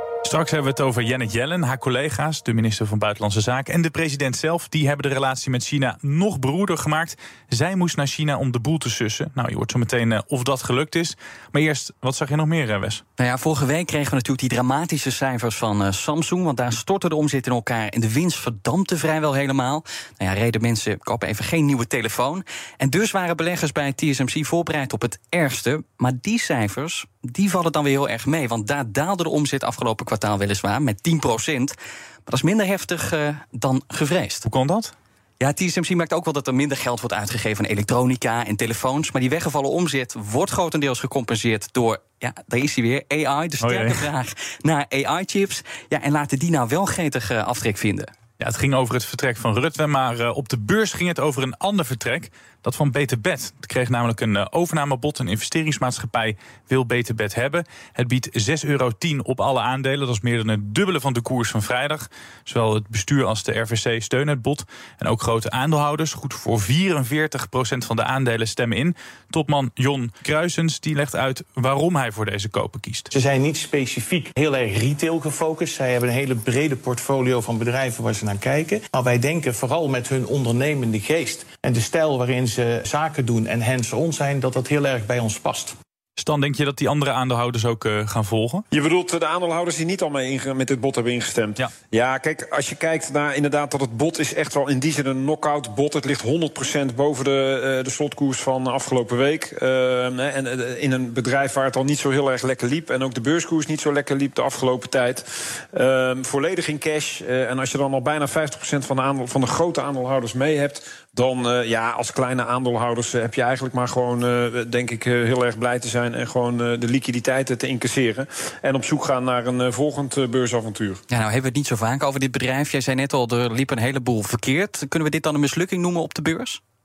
Straks hebben we het over Janet Yellen, haar collega's, de minister van Buitenlandse Zaken en de president zelf. Die hebben de relatie met China nog beroerder gemaakt. Zij moest naar China om de boel te sussen. Nou, je hoort zo meteen uh, of dat gelukt is. Maar eerst, wat zag je nog meer, Wes? Nou ja, vorige week kregen we natuurlijk die dramatische cijfers van uh, Samsung. Want daar stortte de omzet in elkaar en de winst verdampte vrijwel helemaal. Nou ja, reden mensen kopen even geen nieuwe telefoon. En dus waren beleggers bij TSMC voorbereid op het ergste. Maar die cijfers, die vallen dan weer heel erg mee. Want daar daalde de omzet afgelopen kwartaal weliswaar met 10 procent. Maar dat is minder heftig uh, dan gevreesd. Hoe kon dat? Ja, TSMC merkt ook wel dat er minder geld wordt uitgegeven aan elektronica en telefoons. Maar die weggevallen omzet wordt grotendeels gecompenseerd door, ja, daar is hij weer, AI. De sterke oh vraag naar AI-chips. Ja, en laten die nou wel gretig uh, aftrek vinden. Ja, het ging over het vertrek van Rutte, maar uh, op de beurs ging het over een ander vertrek. Dat van Beterbed. Het kreeg namelijk een uh, overnamebod. Een investeringsmaatschappij wil Beterbed hebben. Het biedt 6,10 euro op alle aandelen. Dat is meer dan het dubbele van de koers van vrijdag. Zowel het bestuur als de RVC steunen het bod. En ook grote aandeelhouders. Goed voor 44% van de aandelen stemmen in. Topman Jon Kruisens die legt uit waarom hij voor deze kopen kiest. Ze zijn niet specifiek heel erg retail gefocust. Zij hebben een hele brede portfolio van bedrijven waar ze naar kijken. Maar wij denken vooral met hun ondernemende geest en de stijl waarin ze zaken doen en hands-on zijn, dat dat heel erg bij ons past. Stan, denk je dat die andere aandeelhouders ook uh, gaan volgen? Je bedoelt de aandeelhouders die niet al mee met dit bot hebben ingestemd? Ja. ja, kijk, als je kijkt naar inderdaad dat het bot is echt wel in die zin een knock-out bot. Het ligt 100% boven de, uh, de slotkoers van afgelopen week. Uh, en uh, in een bedrijf waar het al niet zo heel erg lekker liep... en ook de beurskoers niet zo lekker liep de afgelopen tijd. Ehm, volledig in cash. en als je dan al bijna 50% van de, aandeel, van de grote aandeelhouders mee hebt dan uh, ja, als kleine aandeelhouders uh, heb je eigenlijk maar gewoon, uh, denk ik, heel erg blij te zijn en gewoon de liquiditeiten te incasseren. En op zoek gaan naar een volgend beursavontuur. Ja, nou hebben we het niet zo vaak over dit bedrijf. Jij zei net al, er liep een heleboel verkeerd. Kunnen we dit dan een mislukking noemen op de beurs?